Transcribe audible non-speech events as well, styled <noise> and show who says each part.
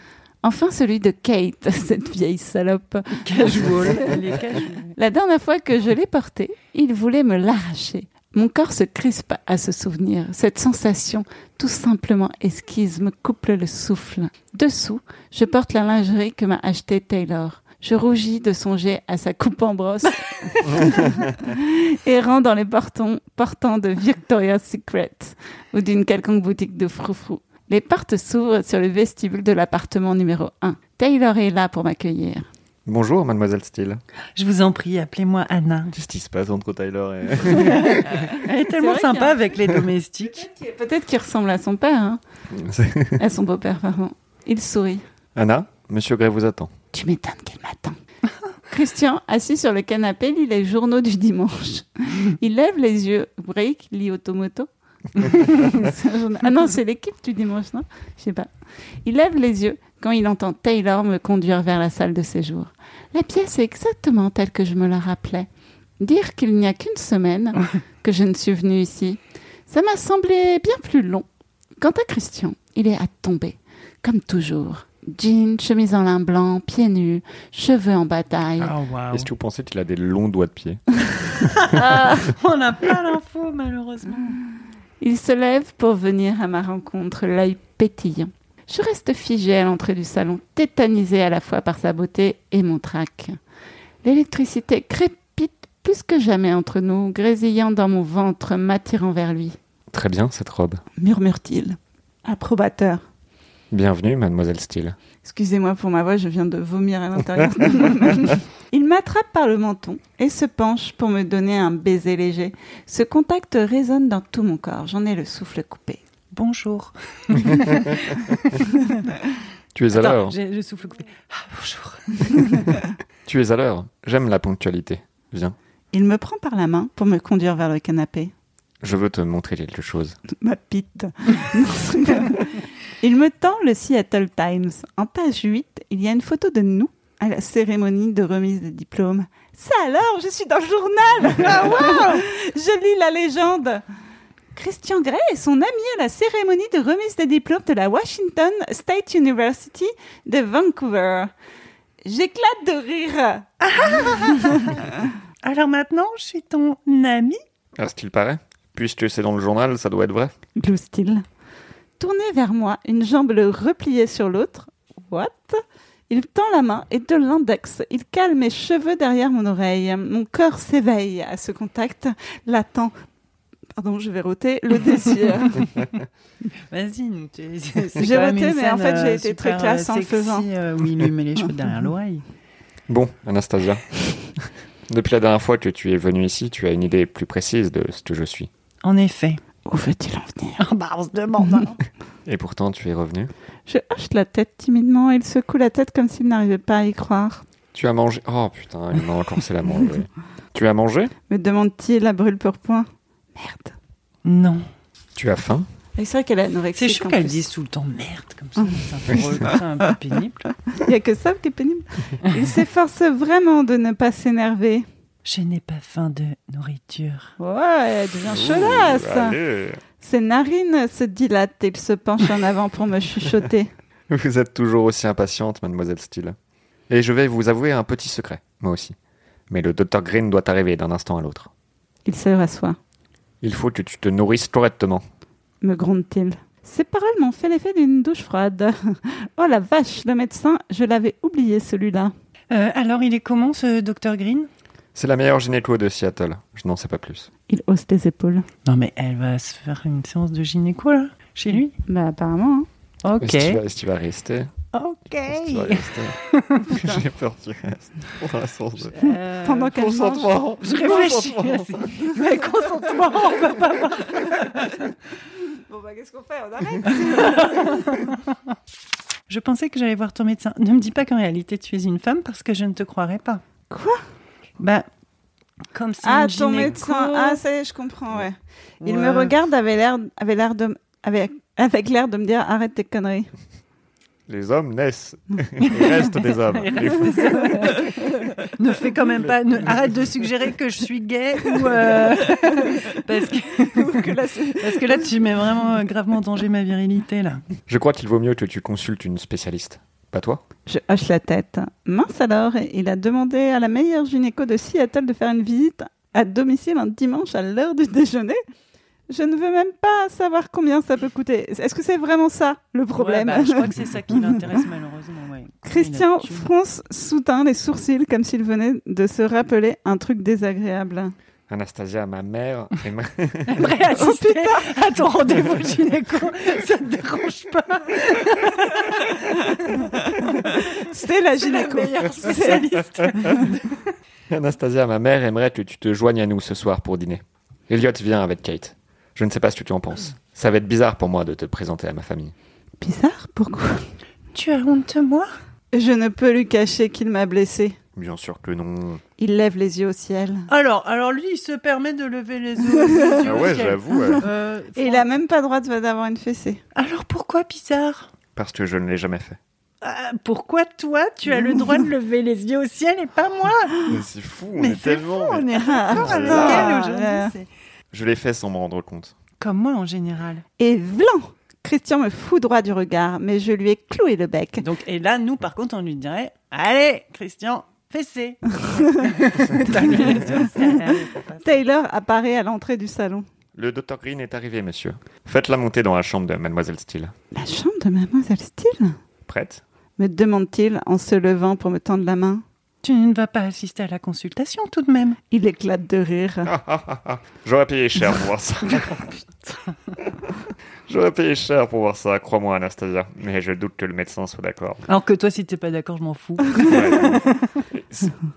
Speaker 1: Enfin, celui de Kate, <laughs> cette vieille salope.
Speaker 2: Casual. <laughs> Elle est casual.
Speaker 1: La dernière fois que je l'ai porté, il voulait me l'arracher. Mon corps se crispe à ce souvenir. Cette sensation, tout simplement esquisse, me coupe le souffle. Dessous, je porte la lingerie que m'a achetée Taylor. Je rougis de songer à sa coupe en brosse, errant dans les portons, portants de Victoria's Secret ou d'une quelconque boutique de froufrou. Les portes s'ouvrent sur le vestibule de l'appartement numéro 1. Taylor est là pour m'accueillir.
Speaker 3: Bonjour, mademoiselle Steele.
Speaker 2: Je vous en prie, appelez-moi Anna.
Speaker 3: Qu'est-ce qui se passe entre Tyler et.
Speaker 2: Elle est tellement
Speaker 1: vrai
Speaker 2: sympa
Speaker 1: qu'il y a-
Speaker 2: avec <laughs> les domestiques.
Speaker 1: Peut-être qu'il ressemble à son père, hein.
Speaker 3: C'est-
Speaker 1: à son beau-père, pardon. Il sourit.
Speaker 3: <laughs> Anna, monsieur Gray vous attend.
Speaker 1: Tu m'étonnes qu'il m'attend. Christian, assis sur le canapé, lit les journaux du dimanche. <laughs> Il lève les yeux. Break, lit Automoto. C'est un journal- ah non, c'est l'équipe du dimanche, non Je sais pas. Il lève les yeux quand il entend Taylor me conduire vers la salle de séjour. La pièce est exactement telle que je me la rappelais. Dire qu'il n'y a qu'une semaine que je ne suis venue ici, ça m'a semblé bien plus long. Quant à Christian, il est à tomber, comme toujours. Jean, chemise en lin blanc, pieds nus, cheveux en bataille.
Speaker 3: Ah,
Speaker 2: Oh, waouh.
Speaker 3: Est-ce que vous pensez qu'il a des longs doigts de pied
Speaker 2: On n'a pas l'info, malheureusement.
Speaker 1: Il se lève pour venir à ma rencontre, l'œil pétillant. Je reste figée à l'entrée du salon, tétanisée à la fois par sa beauté et mon trac. L'électricité crépite plus que jamais entre nous, grésillant dans mon ventre, m'attirant vers lui.
Speaker 3: Très bien, cette robe.
Speaker 1: Murmure-t-il. Approbateur.
Speaker 3: Bienvenue, mademoiselle Steele.
Speaker 1: Excusez-moi pour ma voix, je viens de vomir à l'intérieur de moi-même. Il m'attrape par le menton et se penche pour me donner un baiser léger. Ce contact résonne dans tout mon corps, j'en ai le souffle coupé.
Speaker 2: Bonjour.
Speaker 3: Tu es à
Speaker 2: Attends,
Speaker 3: l'heure.
Speaker 2: j'ai le souffle coupé. Ah, bonjour.
Speaker 3: Tu es à l'heure. J'aime la ponctualité. Viens.
Speaker 1: Il me prend par la main pour me conduire vers le canapé.
Speaker 3: Je veux te montrer quelque chose.
Speaker 1: Ma pite. Non, c'est pas vrai. il me tend le Seattle Times. En page 8, il y a une photo de nous à la cérémonie de remise des diplômes. Ça alors, je suis dans le journal Ah, waouh <laughs> Je lis la légende Christian Gray et son ami à la cérémonie de remise des diplômes de la Washington State University de Vancouver. J'éclate de rire.
Speaker 2: Alors maintenant, je suis ton ami.
Speaker 3: À Ah, ce qu'il paraît. Puisque c'est dans le journal, ça doit être vrai.
Speaker 1: Glouse-t-il. Tourné vers moi, une jambe le repliée sur l'autre. What Il tend la main et de l'index, il cale mes cheveux derrière mon oreille. Mon corps s'éveille à ce contact, latent. Pardon, je vais roter le désir.
Speaker 2: Vas-y. <laughs>
Speaker 1: J'ai voté, mais en fait,
Speaker 2: euh,
Speaker 1: j'ai été très classe en le faisant.
Speaker 2: où il euh, lui met les cheveux derrière l'oreille.
Speaker 3: Bon, <laughs> Anastasia. Depuis la dernière fois que tu es venue ici, tu as une idée plus précise de ce que je suis.
Speaker 2: <laughs> En effet.
Speaker 1: Où veut-il en venir
Speaker 2: Ah bah, on se demande. hein.
Speaker 3: Et pourtant, tu es revenue.
Speaker 1: Je hoche la tête timidement. Il secoue la tête comme s'il n'arrivait pas à y croire.
Speaker 3: Tu as mangé. Oh putain, il m'a encore c'est la <laughs> manger. tu as mangé
Speaker 1: Me demande-t-il à brûle pour point. Merde.
Speaker 2: non.
Speaker 3: Tu as faim
Speaker 1: Et c'est vrai qu'elle est anorexique.
Speaker 2: C'est chaud
Speaker 1: en
Speaker 2: qu'elle
Speaker 1: plus.
Speaker 2: dise tout le temps merde comme <laughs> ça. C'est un peu- c'est un peu pénible.
Speaker 1: Il n'y a que ça qui est pénible. Il s'efforce vraiment de ne pas s'énerver.
Speaker 2: Je n'ai pas faim de nourriture.
Speaker 1: Ouais, elle devient
Speaker 3: Ouh,
Speaker 1: chaudasse.
Speaker 3: allez.
Speaker 1: Ses narines se dilatent et il se penche en avant pour me
Speaker 3: <laughs>
Speaker 1: chuchoter.
Speaker 3: Vous êtes toujours aussi impatiente, mademoiselle Steele. Et je vais vous avouer un petit secret, moi aussi. Mais le docteur Green doit arriver d'un instant à l'autre.
Speaker 1: Il se rassoit,
Speaker 3: Il faut que tu te nourrisses correctement.
Speaker 1: me gronde-t-il. Ces paroles m'ont fait l'effet d'une douche froide. <laughs> Oh la vache, le médecin, je l'avais oublié celui-là.
Speaker 2: Euh, alors, il est comment ce docteur Green
Speaker 3: C'est la meilleure gynéco de Seattle. Je n'en sais pas plus.
Speaker 1: Il hausse les épaules.
Speaker 2: Non, mais elle va se faire une séance de gynéco là, chez lui.
Speaker 1: Bah apparemment, hein.
Speaker 2: Ok.
Speaker 3: Est-ce que tu vas- est-ce que tu vas rester
Speaker 2: Ok. Euh,
Speaker 3: Est-ce que tu vas rester <laughs> J'ai peur que tu restes. Pour un sens de-
Speaker 2: <laughs> Euh,
Speaker 1: pendant qu'elle mange,
Speaker 3: Consentement.
Speaker 2: Je réfléchis. Mais consentement, on va pas voir.
Speaker 1: Bon bah qu'est-ce qu'on fait On arrête
Speaker 2: Je pensais que j'allais voir ton médecin. Ne me dis pas qu'en réalité tu es une femme parce que je ne te croirais pas.
Speaker 1: Quoi
Speaker 2: Bah, comme si.
Speaker 1: Ah
Speaker 2: une
Speaker 1: ton
Speaker 2: gynéco-
Speaker 1: médecin, ah ça y est, je comprends, ouais. Il me
Speaker 2: Ouais.
Speaker 1: regarde avec l'air, avec l'air de, avec, avec l'air de me dire arrête tes conneries.
Speaker 3: Les hommes naissent. Ils restent des hommes. Les fous.
Speaker 2: Ne fais quand même pas. ne- arrête de suggérer que je suis gay ou. euh, <laughs> parce, que, parce que là, tu mets vraiment euh, gravement en danger ma virilité, là.
Speaker 3: Je crois qu'il vaut mieux que tu consultes une spécialiste. Pas toi
Speaker 1: Je hoche la tête. Mince alors, il a demandé à la meilleure gynéco de Seattle de faire une visite à domicile un dimanche à l'heure du déjeuner. Je ne veux même pas savoir combien ça peut coûter. Est-ce que c'est vraiment ça le problème
Speaker 2: Ouais,
Speaker 1: <laughs>
Speaker 2: bah, je crois que c'est ça qui l'intéresse, malheureusement. ouais.
Speaker 1: Christian
Speaker 2: Il a-
Speaker 1: fronce soudain les sourcils comme s'il venait de se rappeler un truc désagréable.
Speaker 3: Anastasia, ma mère, aimerait-
Speaker 2: Après, assister à ton <laughs> rendez-vous gynéco, ça te dérange pas
Speaker 1: C'est la
Speaker 2: <laughs> C'est la
Speaker 1: gynéco.
Speaker 2: meilleure spécialiste.
Speaker 3: <laughs> Anastasia, ma mère aimerait que tu te joignes à nous ce soir pour dîner. Elliot vient avec Kate. Je ne sais pas ce que tu en penses. Ça va être bizarre pour moi de te présenter à ma famille.
Speaker 1: Bizarre, pourquoi
Speaker 2: Tu as honte de moi
Speaker 1: Je ne peux lui cacher qu'il m'a blessé.
Speaker 3: Bien sûr que non.
Speaker 1: Il lève les yeux au ciel.
Speaker 2: alors, alors lui, il se permet de lever les yeux.
Speaker 3: Ah
Speaker 2: Euh,
Speaker 1: Et il a même pas droit de- d'avoir une fessée.
Speaker 2: Alors pourquoi bizarre
Speaker 3: Parce que je ne l'ai jamais
Speaker 2: <gasps>
Speaker 3: fait.
Speaker 2: Ah, Pourquoi toi, tu as le droit <laughs> de lever les yeux au ciel et pas moi
Speaker 3: Mais c'est fou, on
Speaker 2: Mais est c'est
Speaker 3: tellement.
Speaker 2: On
Speaker 1: <laughs>
Speaker 2: est raccord
Speaker 3: Ah,
Speaker 1: putain,
Speaker 2: à lequel
Speaker 1: là.
Speaker 2: aujourd'hui. c'est-
Speaker 3: Je l'ai fait sans me rendre compte.
Speaker 2: Comme moi en général.
Speaker 1: Et vlan Christian me fout droit du regard, mais je lui ai cloué le bec.
Speaker 2: Donc, et là, nous, par contre, on lui dirait Allez, Christian, <laughs> fessé T'as levé les yeux au ciel, allez, faut pas-
Speaker 1: Taylor apparaît à l'entrée du salon.
Speaker 3: Le docteur Green est arrivé, monsieur. Faites-la monter dans la chambre de Mademoiselle Steele.
Speaker 1: La chambre de mademoiselle Steele
Speaker 3: Prête
Speaker 1: me demande-t-il en se levant pour me tendre la main.
Speaker 2: Tu ne vas pas assister à la consultation tout de même.
Speaker 1: Il éclate de rire.
Speaker 3: Ah, ah, ah, ah. J'aurais payé cher pour voir
Speaker 2: <laughs>
Speaker 3: ça.
Speaker 2: Oh,
Speaker 3: <laughs> J'aurais payé cher pour voir ça, crois-moi, Anastasia. Mais je doute que le médecin soit d'accord.
Speaker 2: Alors que toi, si t'es pas d'accord, je m'en <laughs> fous.
Speaker 3: <laughs>